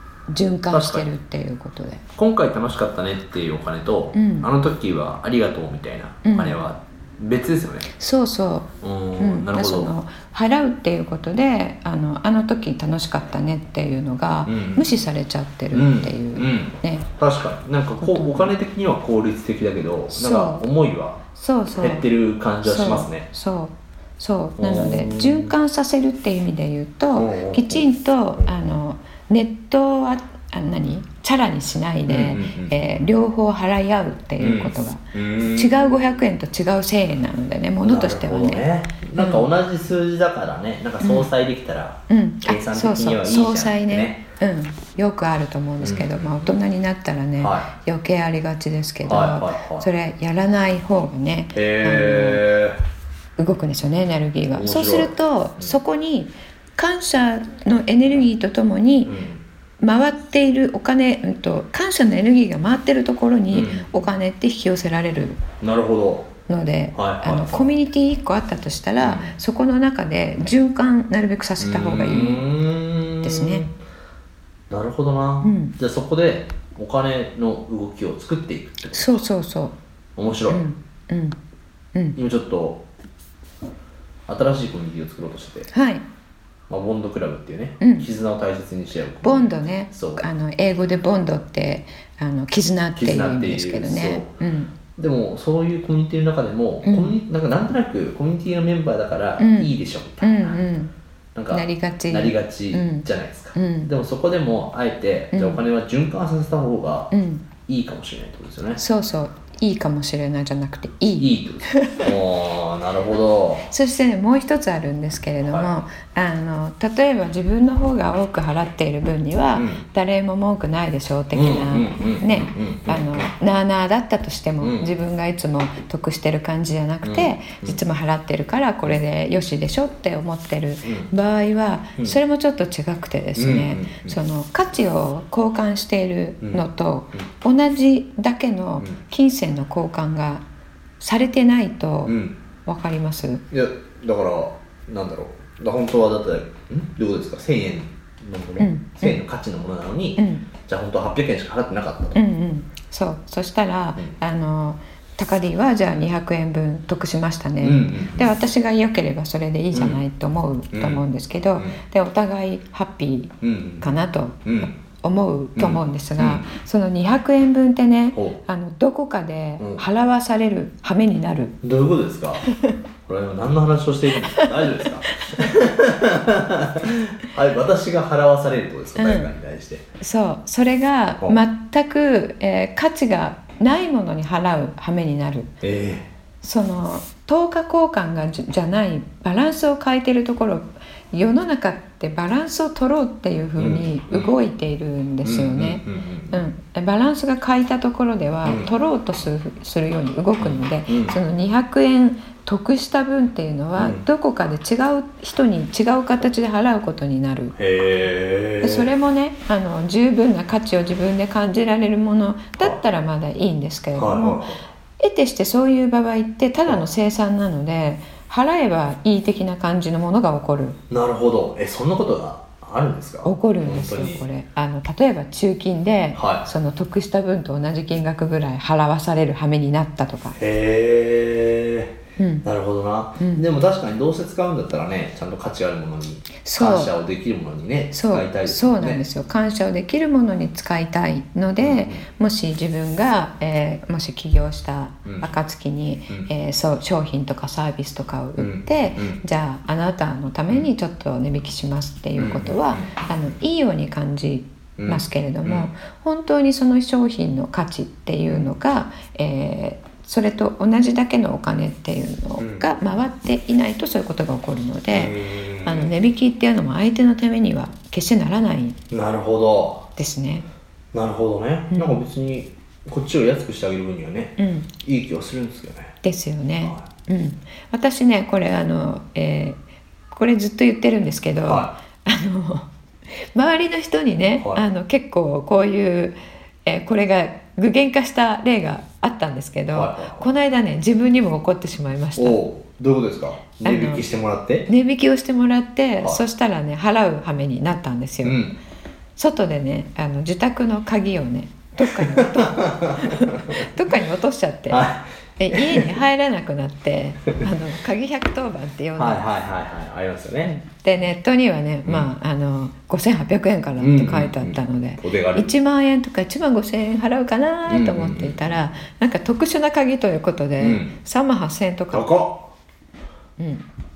循環してるっていうことで。今回楽しかったねっていうお金と、うんあの時はありがとうみたいなお金は別ですよね、そうそううーん、うん、なるほそどの払うっていうことであのあの時楽しかったねっていうのが、うん無視されちゃってるうんっていう、うんね確かになんかこうお金的には効率的だけどそなんうか思いはそうそう減ってる感じはしますねそうそうそうなのでおー循環させるっていう意味で言うおーときちんとうんあのネットはあ何チャラにしないで、うんうんうんえー両方払い合うっていうことが、うん違う500円と違う1,000円なのでねものとしてはねなるほどねなんか同じ数字だからねなんか相殺できたらうん、計算的にはいいじゃんそうそう総裁ねねうん、よくあると思うんですけど、うんまあ、大人になったらね、は余計ありがちですけど、はいはいはいそれやらない方がね、へえあの動くんですよねエネルギー面が。白そいうすると、そこに感謝のエネルギーとともに、回っているお金、うんと、感謝のエネルギーが回ってるところうにんお金って引き寄せられるうん、なるほどので、はいはいはいあのコミュニティ1個あったとしたら、うんそこの中で循環なるべくさせた方がいい。いですねなるほどな、うんじゃあそこでお金の動きを作っていくってそうそうそう面白い、うんうんうん今ちょっと新しいコミュニティを作ろうとしてて、はいまあ、ボンドクラブっていうね、うん絆を大切にし合うボンドねそうあの英語でボンドってあの絆ってい絆っうていうんですけどねうんでもそういうコミュニティの中でも、うんコミュニなんかなんとなくコミュニティのメンバーだからうんいいでしょみたういんな、うんなんかなりがちなりがちうんじゃないですうか、んでもそこでもあえて、じゃあお金は循環させた方がうんいいかもしれないってことですよね、そうそういいかもしれないじゃなくていいいいってこと ですねおーなるほどそしてねもう一つあるんですけれども、はあの例えば自分の方が多く払っている分には、うん誰も文句ないでしょう的な、うんうんうんねうんあのなあなあだったとしても、うん自分がいつも得してる感じじゃなくて、いつも払ってるからこれでよしでしょって思ってる場合は、うんそれもちょっと違くてですね、うんうんうんその価値を交換しているのと、同じだけの金銭の交換がされてないと、うんわかりますいやだからなんだろうだ本当はだってんどういうことですか1000円のもの、うん1000円の価値のものなのに、うんじゃあ本当は800円しか払ってなかったと、うんうんそうそしたら、うんあのタカディはじゃあ200円分得しましたね、うんうんで私が良ければそれでいいじゃないと思う、うんと思うんですけど、うんでお互いハッピうんーかなとうん思うと思うんですが、うんその200円分ってねおあのどこかでうん払わされる羽目になる、どういうことです かこれは何の話をしているんですか大丈夫です かはい私が払わされるってことですかうん誰かに対して、そうそれがお全く、えー価値がないものに払う羽目になるえその等価交換がじじゃないバランスを変えてるところ世の中ってバランスを取ろうっていうふうにうん動いているんえですよね。うんうんううんん、バランスが欠いたところでは、うん取ろうとするするように動くので、うんその200円得した分っていうのは、うんどこかで違う人に違う形で払うことになる、へえでそれもねあの十分な価値を自分で感じられるものだったらまだいいんですけれどはいも、はいはい得てしてそういう場合ってただの生産なので払えばいい的な感じのものが起こるなるほどえそんなことがあるんですか起こるんですよ本当にこれあの例えば中金で、はいその得した分と同じ金額ぐらい払わされる羽目になったとか、へえうん、なるほどな、うんでも確かにどうせ使うんだったらねちゃんと価値あるものにそう感謝をできるものにね使そいたいでうすそよねうなんですよ感謝をできるものに使いたいので、もし自分が、えーもし起業したうん暁に、うんえーそう商品とかサービスとかを売って、うんうんじゃああなたのためにちょっと値引きしますっていうことは、あのいいように感じますけれども、うんうん本当にその商品の価値っていうのが、えーそれと同じだけのお金っていうのが回っていないとそういうことが起こるので。へーあの値引きっていうのも相手のためには決してならないなるほどですね。なるほどね、うんなんか別にこっちを安くしてあげる分にはねうん、いい気はするんですけどねですよね。うん、私ねこれあの、えーこれずっと言ってるんですけど、はあの周りの人にね、はいあの結構こういう、えーこれが具現化した例があったんですけど、はいはいはいこの間ね自分にも起こってしまいましおた。おうどういうことですかの値引きしてもらって値引きをしてもらって、はいそしたらね払う羽目になったんですうよ。ん外でねあの自宅の鍵をねどっかに 落とどっかに落としちゃってはで家に入らなくなってあの鍵百1番って呼んいはいはいだはいはいありますよね、でネットにはね、うんまあ、あの5800円からって書いてあったので、お手軽1万円とか1万5000円払うかなと思っていたら、なんか特殊な鍵ということで、うん3万8000円とか、高っうん